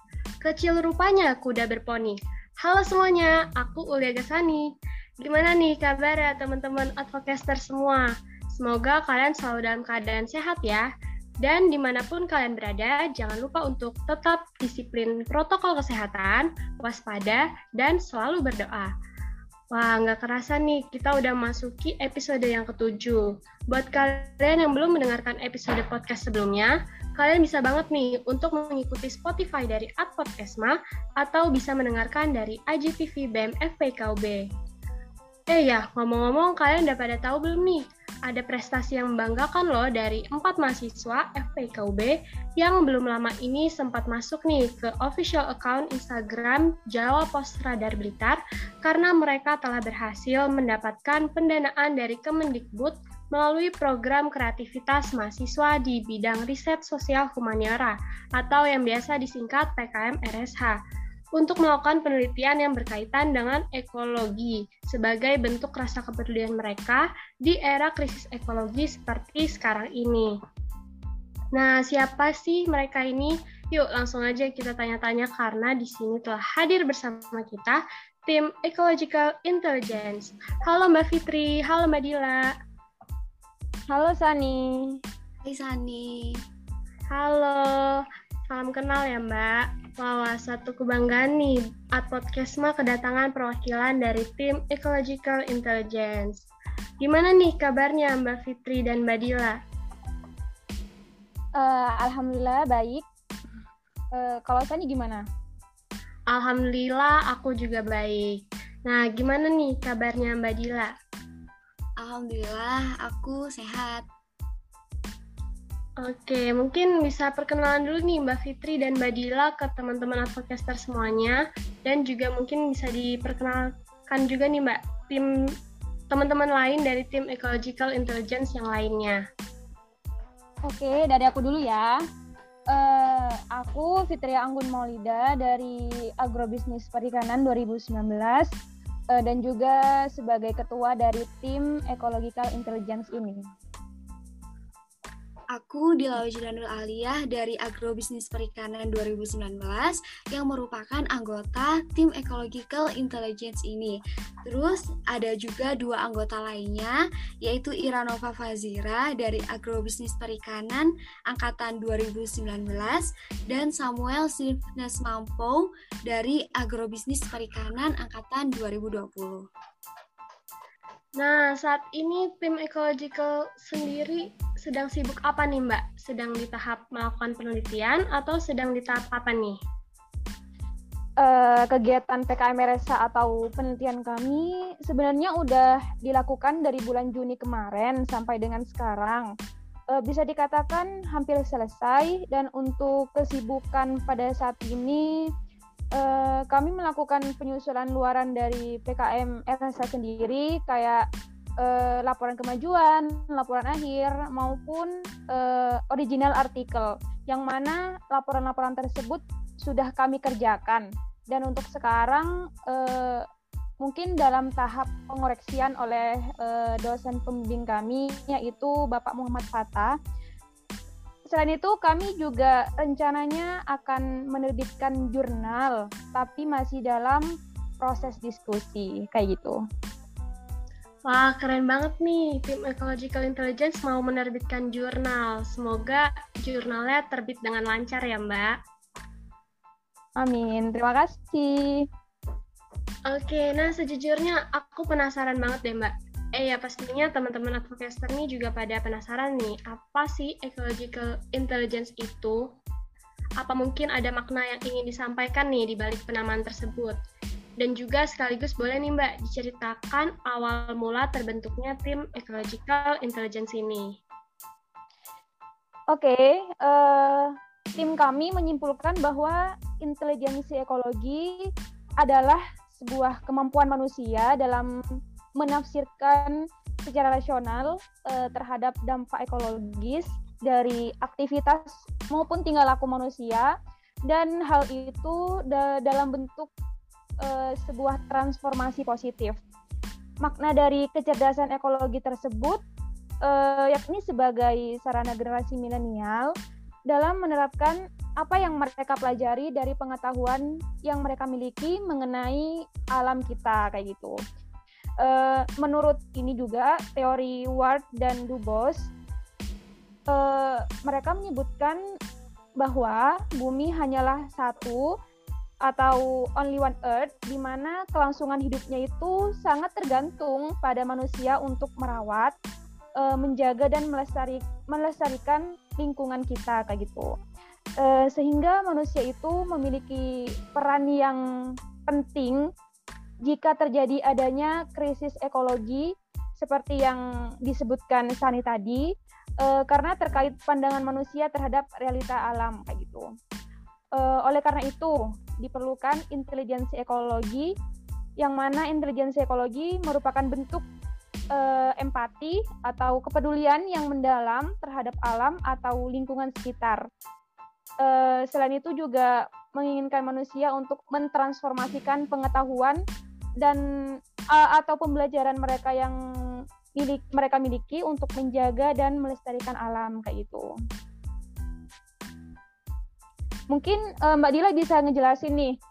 Kecil rupanya kuda berponi. Halo semuanya, aku Ulia Gasani. Gimana nih kabar ya teman-teman advocaster semua? Semoga kalian selalu dalam keadaan sehat ya. Dan di mana pun kalian berada, jangan lupa untuk tetap disiplin protokol kesehatan, waspada, dan selalu berdoa. Wah, nggak kerasa nih, kita udah masuki episode yang ketujuh. Buat kalian yang belum mendengarkan episode podcast sebelumnya, kalian bisa banget nih untuk mengikuti Spotify dari Ad Podcastma atau bisa mendengarkan dari IGTV BEM FPKUB. Eh ya, ngomong-ngomong kalian udah pada tahu belum nih ada prestasi yang membanggakan loh dari empat mahasiswa FPKUB yang belum lama ini sempat masuk nih ke official account Instagram Jawa Pos Radar Blitar karena mereka telah berhasil mendapatkan pendanaan dari Kemendikbud melalui program kreativitas mahasiswa di bidang riset sosial humaniora atau yang biasa disingkat PKM RSH untuk melakukan penelitian yang berkaitan dengan ekologi sebagai bentuk rasa kepedulian mereka di era krisis ekologi seperti sekarang ini. Nah, siapa sih mereka ini? Yuk, langsung aja kita tanya-tanya karena di sini telah hadir bersama kita tim Ecological Intelligence. Halo Mbak Fitri, halo Mbak Dila. Halo Sani. Hai Sani. Halo, salam kenal ya Mbak. Wah, satu kebanggaan nih, Ad Podcastma kedatangan perwakilan dari tim Ecological Intelligence. Gimana nih kabarnya Mbak Fitri dan Mbak Dila? Uh, Alhamdulillah baik. Uh, kalau Sani gimana? Alhamdulillah aku juga baik. Nah, gimana nih kabarnya Mbak Dila? Alhamdulillah aku sehat. Oke, mungkin bisa perkenalan dulu nih Mbak Fitri dan Mbak Dila ke teman-teman advocaster semuanya dan juga mungkin bisa diperkenalkan juga nih Mbak tim teman-teman lain dari tim Ecological Intelligence yang lainnya. Oke, dari aku dulu ya. Uh, aku Fitria Anggun Maulida dari Agrobisnis Perikanan 2019 uh, eh, dan juga sebagai ketua dari tim Ecological Intelligence ini. Aku Dila Jilanul Aliyah dari Agrobisnis Perikanan 2019 yang merupakan anggota tim Ecological Intelligence ini. Terus ada juga dua anggota lainnya yaitu Iranova Fazira dari Agrobisnis Perikanan angkatan 2019 dan Samuel Sifnes Mampo dari Agrobisnis Perikanan angkatan 2020. Nah, saat ini tim ecological sendiri sedang sibuk apa nih Mbak? Sedang di tahap melakukan penelitian atau sedang di tahap apa nih? Uh, kegiatan PKM RSA atau penelitian kami sebenarnya udah dilakukan dari bulan Juni kemarin sampai dengan sekarang. Uh, bisa dikatakan hampir selesai dan untuk kesibukan pada saat ini uh, kami melakukan penyusulan luaran dari PKM RSA sendiri kayak uh, laporan kemajuan, laporan akhir maupun uh, original artikel yang mana laporan-laporan tersebut sudah kami kerjakan dan untuk sekarang uh, mungkin dalam tahap pengoreksian oleh uh, dosen pembimbing kami yaitu Bapak Muhammad Fatah Selain itu, kami juga rencananya akan menerbitkan jurnal, tapi masih dalam proses diskusi, kayak gitu. Wah, keren banget nih. Tim Ecological Intelligence mau menerbitkan jurnal. Semoga jurnalnya terbit dengan lancar ya, Mbak. Amin. Terima kasih. Oke, nah sejujurnya aku penasaran banget deh, Mbak eh ya pastinya teman-teman advocaster nih juga pada penasaran nih, apa sih ecological intelligence itu? Apa mungkin ada makna yang ingin disampaikan nih di balik penamaan tersebut? Dan juga sekaligus boleh nih Mbak diceritakan awal mula terbentuknya tim ecological intelligence ini. Oke, okay, uh, eh, tim kami menyimpulkan bahwa intelijensi ekologi adalah sebuah kemampuan manusia dalam menafsirkan secara rasional uh, terhadap dampak ekologis dari aktivitas maupun tingkah laku manusia dan hal itu da dalam bentuk uh, sebuah transformasi positif. Makna dari kecerdasan ekologi tersebut uh, yakni sebagai sarana generasi milenial dalam menerapkan apa yang mereka pelajari dari pengetahuan yang mereka miliki mengenai alam kita kayak gitu. Uh, menurut ini juga teori Ward dan Dubos, uh, mereka menyebutkan bahwa bumi hanyalah satu atau only one earth di mana kelangsungan hidupnya itu sangat tergantung pada manusia untuk merawat, uh, menjaga dan melestari, melestarikan lingkungan kita kayak gitu. Uh, sehingga manusia itu memiliki peran yang penting jika terjadi adanya krisis ekologi seperti yang disebutkan Sani tadi, uh, karena terkait pandangan manusia terhadap realita alam kayak gitu. Oleh karena itu diperlukan intelijensi ekologi, yang mana intelijensi ekologi merupakan bentuk uh, empati atau kepedulian yang mendalam terhadap alam atau lingkungan sekitar. Uh, selain itu juga menginginkan manusia untuk mentransformasikan pengetahuan dan uh, atau pembelajaran mereka yang milik mereka miliki untuk menjaga dan melestarikan alam kayak gitu. Mungkin uh, Mbak Dila bisa ngejelasin nih